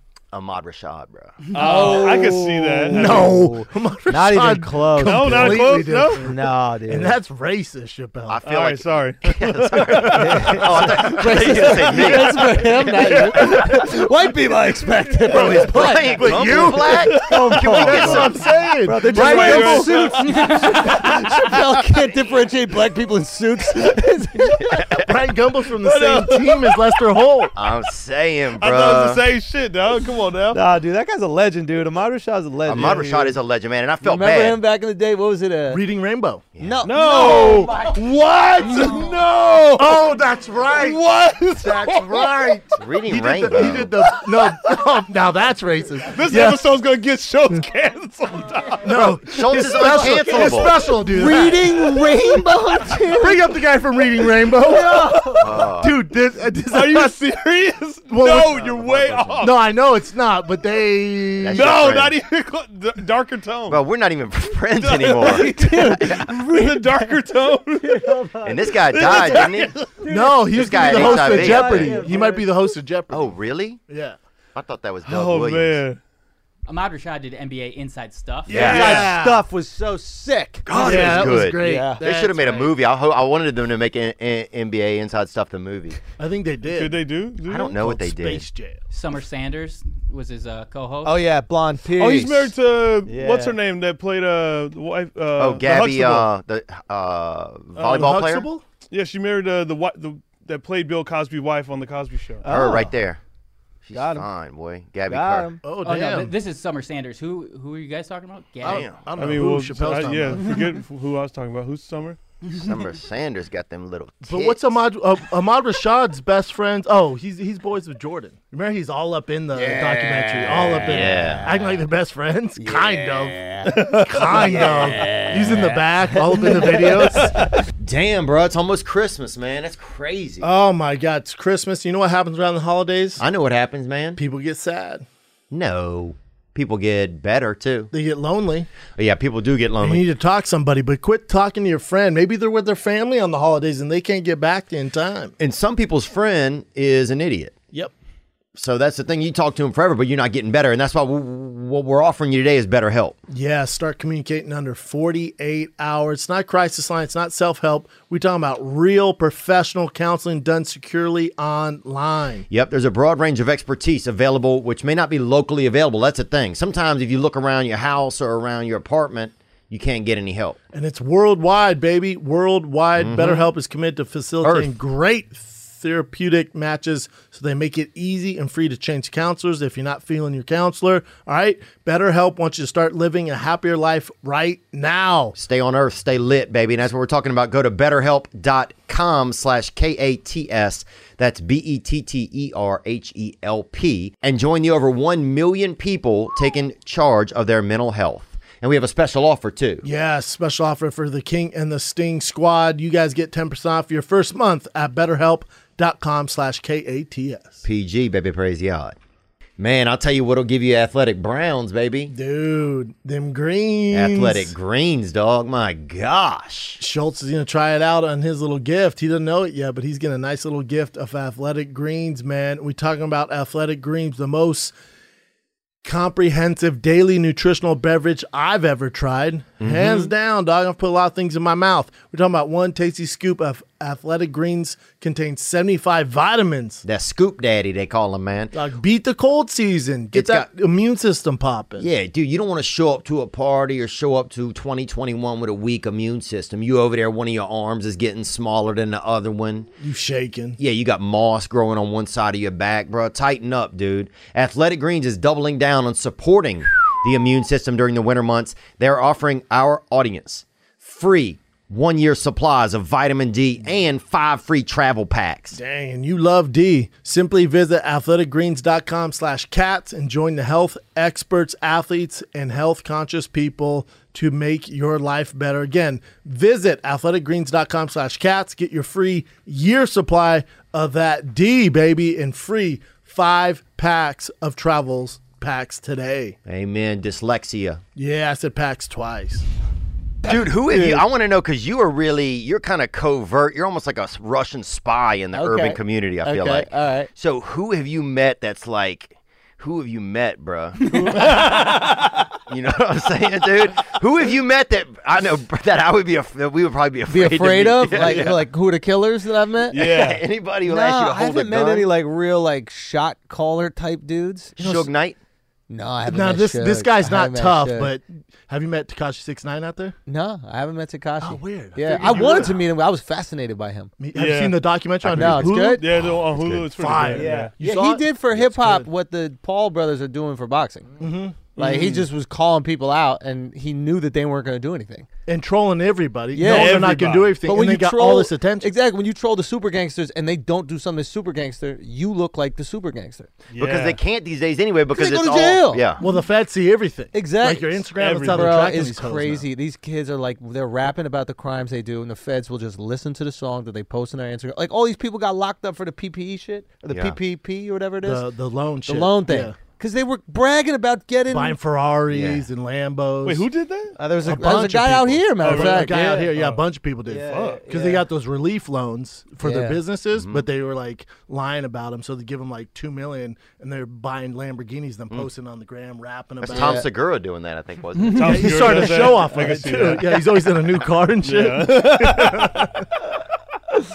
Ahmad Rashad, bro. Oh, I could see that. No, Not even Rashad close. No, not Oh, completely close. No. different. No, dude. And that's racist, Chappelle. I All feel right, like sorry. oh, I thought, I thought you were gonna say me. That's for him, not you. White people, I expect it, bro. He's Brian Gumble black? Can we That's what I'm saying. They just Right, wear right. suits. Chappelle can't differentiate black people in suits. Brian Gumbel's from the uh, same team as Lester Holt. I'm saying, bro. I thought it was the same shit, dog. Come on now. nah, dude, that guy's a legend, dude. Ahmad Rashad's a legend. Ahmad Rashad is a legend, man, and I felt Remember bad. him back in the day? What was it? Uh, Reading Rainbow. no, No. what? No. Oh, that's right. What? That's right. Reading He did, Rainbow. the, he did the no. no, now that's racist. This Yeah, episode's gonna get shows canceled. dog. no. Schultz It's is special. It's uncancelable. special, dude. reading Rainbow. Dude. Bring up the guy from Reading Rainbow. Dude, this, uh, this Are you serious? Well, no, you're way off. No, I know it's not, but they. That's your No, friend. not even clo- d- darker tone. Bro, we're not even friends anymore. the darker tone. and this guy died, didn't he? No, he was guy gonna be the host had HIV. of Jeopardy. Yeah, he might be the host of Jeopardy. Oh, really? yeah. I thought that was Doug oh Williams. man. Ahmad Rashad did NBA inside stuff. Yeah. That stuff was so sick. God, yeah, it that was was good. great. Yeah. They should have made a movie. I, ho- I wanted them to make an an NBA Inside Stuff the movie. I think they did. Did they do? do I don't they? know what they Space Jam. Summer Sanders was his uh, co-host. Oh yeah, blonde peach. Oh, he's married to Yeah. what's her name that played uh the wife. Uh, Oh, the Gabby, Huxtable. uh, the uh, volleyball player, Huxtable? yeah, she married uh, the wi- the that played Bill Cosby's wife on the Cosby Show. her Oh. right there. She's Got him. fine, boy. Gabby Got Carter. him. Oh, Oh, no, damn. Oh, th- this is Summer Sanders. Who who are you guys talking about? Gabby. Damn, I don't know I mean, who well, Chappelle's I, talking yeah, about. forget who I was talking about. Who's Summer? Summer Sanders got them little. But tits. what's Ahmad, uh, Ahmad Rashad's best friends? Oh, he's he's boys with Jordan. Remember, he's all up in the documentary, all up in, Yeah. acting like they're best friends, kind of, kind of. He's in the back, all up in the videos. Damn, bro, it's almost Christmas, man. That's crazy. oh my God, it's Christmas. You know what happens around the holidays? I know what happens, man. People get sad. No. People get better too. They get lonely. Yeah, people do get You lonely. need to talk to somebody, but quit talking to your friend. Maybe they're with their family on the holidays and they can't get back in time. And some people's friend is an idiot. Yep. So that's the thing. You talk to him forever, but you're not getting better. And that's why w- what we're offering you today is better help. Yeah, start communicating under 48 hours. It's not crisis line, it's not self help. We're talking about real professional counseling done securely online. Yep, there's a broad range of expertise available, which may not be locally available. That's the thing. Sometimes if you look around your house or around your apartment, you can't get any help. And it's worldwide, baby. Worldwide. BetterHelp is committed to facilitating Mm-hmm. Earth. great therapeutic matches so they make it easy and free to change counselors if you're not feeling your counselor. All right. BetterHelp wants you to start living a happier life right now. Stay on earth, stay lit, baby. And that's what we're talking about. Go to betterhelp.com slash K A T S. That's B E T T E R H E L P. And join the over 1 million people taking charge of their mental health. And we have a special offer too. Yes, special offer for the King and the Sting squad. You guys get 10% off your first month at betterhelp.com slash K-A-T-S. PG, baby, praise God. Man, I'll tell you what'll give you athletic browns, baby. Dude, them greens. Athletic greens, dog. My gosh. Schultz is going to try it out on his little gift. He doesn't know it yet, but he's getting a nice little gift of athletic greens, man. we talking about athletic greens, the most comprehensive daily nutritional beverage I've ever tried. Mm-hmm. Hands down, dog. I've put a lot of things in my mouth. We're talking about one tasty scoop of athletic greens contains 75 vitamins. That scoop daddy they call him, man. Dog, beat the cold season. Get It's that immune system popping. Yeah, dude, you don't want to show up to a party or show up to 2021 with a weak immune system. You over there, one of your arms is getting smaller than the other one. You shaking. Yeah, you got moss growing on one side of your back, bro. Tighten up, dude. Athletic Greens is doubling down on supporting the immune system during the winter months. They're offering our audience free one year supplies of vitamin D and five free travel packs. Dang, and you love D. Simply visit athleticgreens.com slash cats and join the health experts, athletes, and health conscious people to make your life better. Again, visit athleticgreens.com slash cats. Get your free year supply of that D, baby, and free five packs of travels packs today. Amen. Dyslexia. Yeah, I said packs twice. Dude, who is you? I want to know because you are really, you're kind of covert. You're almost like a s- Russian spy in the urban Okay. community, I feel Okay, like. all right. So, who have you met that's like, who have you met, bruh? you know what I'm saying, dude? Who have you met that I know that I would be, af- that we would probably be Be afraid, afraid to of meet? Yeah, like yeah. like who the killers that I've met. Yeah. Anybody who No, asks you to I hold haven't a met gun? any like real like shot caller type dudes. You know, Suge Knight? No, I haven't. Now met this this Suge. guy's I not haven't met tough, Suge. but have you met Takashi Six Nine out there? no, I haven't met Takashi. Oh, weird. I Yeah, figured I you wanted would. to meet him. I was fascinated by him. Have you Yeah. seen the documentary on No, it's Hulu? good. Yeah, the, on Hulu, it's pretty Fire. good. Yeah. You yeah, saw he it? did for hip hop what the Paul brothers are doing for boxing. Mm-hmm. Like Mm. he just was calling people out, and he knew that they weren't going to do anything. and trolling everybody. Yeah. Yeah, no, they're not going to do Everybody. everything. and they got all this attention. exactly when you troll the super gangsters and they don't do something as super gangster, you look like the super gangster. Because they can't these days anyway because they go it's to all. jail. Yeah. Well, the feds see everything. Exact- Like your Instagram and stuff. Everything. they're Bro, tracking it's these hoes now. crazy. These kids are like they're rapping about the crimes they do, and the feds will just listen to the song that they post on their Instagram. Like all these people got locked up for the PPE shit, or the Yeah. PPP or whatever it is, The, the loan the shit. loan thing, Yeah. because they were bragging about getting. Buying Ferraris and Lambos. Wait, who did that? Uh, there was a, A there was a bunch of guy out people. here, matter Oh, of really? That fact. guy out Yeah. here, yeah, Oh. a bunch of people did. Fuck. Because yeah. they got those relief loans for Yeah. Mm-hmm. their businesses, but they were like lying about them. So they give them like two million, and they're buying Lamborghinis, then Mm. posting on the gram, rapping That's about. Tom it. Segura doing that, I think, wasn't it? Tom He's Segura starting to does that? show off I with can it see too. that. Yeah, he's always in a new car and shit.